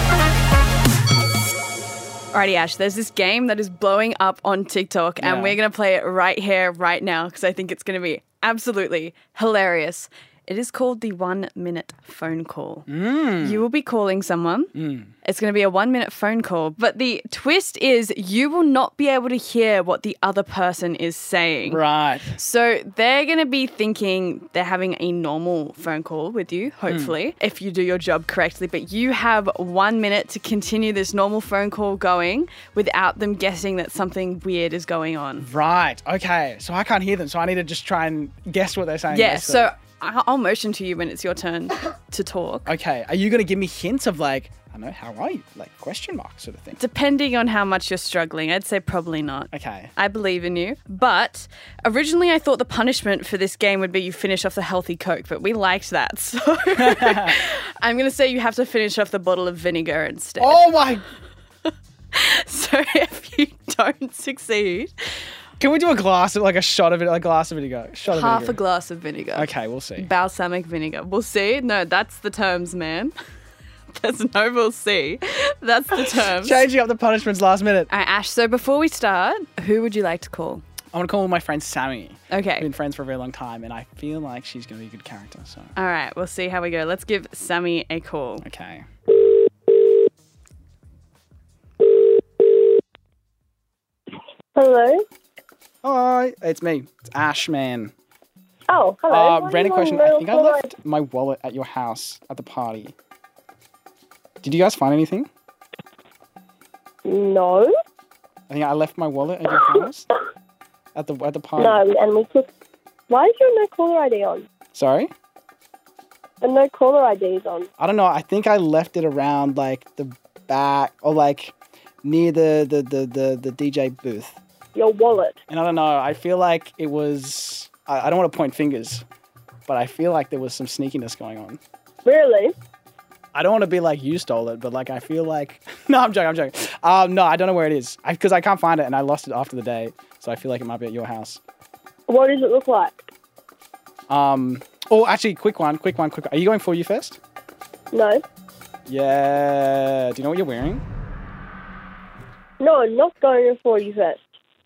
Alrighty, Ash, there's this game that is blowing up on TikTok, and Yeah. we're going to play it right here, right now, because I think it's going to be absolutely hilarious. It is called the one minute phone call. Mm. You will be calling someone. It's going to be a one minute phone call, but the twist is you will not be able to hear what the other person is saying. Right. So they're going to be thinking they're having a normal phone call with you, hopefully, if you do your job correctly. But you have one minute to continue this normal phone call going without them guessing that something weird is going on. Right. Okay. So I can't hear them. So I need to just try and guess what they're saying. Yeah, basically. so I- I'll motion to you when it's your turn to talk. Okay. Are you going to give me hints of like, I don't know, how are you? Like question mark sort of thing. Depending on how much you're struggling, I'd say probably not. Okay. I believe in you. But originally, I thought the punishment for this game would be you finish off the healthy Coke, but we liked that. So I'm going to say you have to finish off the bottle of vinegar instead. Oh my. So if you don't succeed, Can we do a glass of like a shot of it? A glass of vinegar. Shot of half a vinegar. glass of vinegar. Okay. We'll see. Balsamic vinegar. We'll see. No, that's the terms, man. There's no we'll see. That's the terms. All right, Changing up the punishments last minute. Ash, so before we start, who would you like to call? I want to call my friend Sammy. We've Okay. been friends for a very long time, and I feel like she's going to be a good character. So. All right, we'll see how we go. Let's give Sammy a call. Okay. Hello. Hi, it's me. It's Ashman. Oh, hello. Uh, Why are random you question. on I rail think I for left my wallet at your house at the party. Did you guys find anything? No, I think I left my wallet at your house. At the at the party. no, and we took. Why is your no caller ID on? Sorry. The no caller ID is on. I don't know. I think I left it around like the back or like near the the the the, the DJ booth. Your wallet. And I don't know. I feel like it was. I, I don't want to point fingers, but I feel like there was some sneakiness going on. Really? I don't want to be like you stole it, but like I feel like no, I'm joking, I'm joking. Um, no, I don't know where it is because I, can't find it and I lost it after the day, so I feel like it might be at your house. What does it look like? Um, oh, actually, quick one, quick one, quick. One. Are you going for you first? No. Yeah. Do you know what you're wearing? No, I'm not going for you first.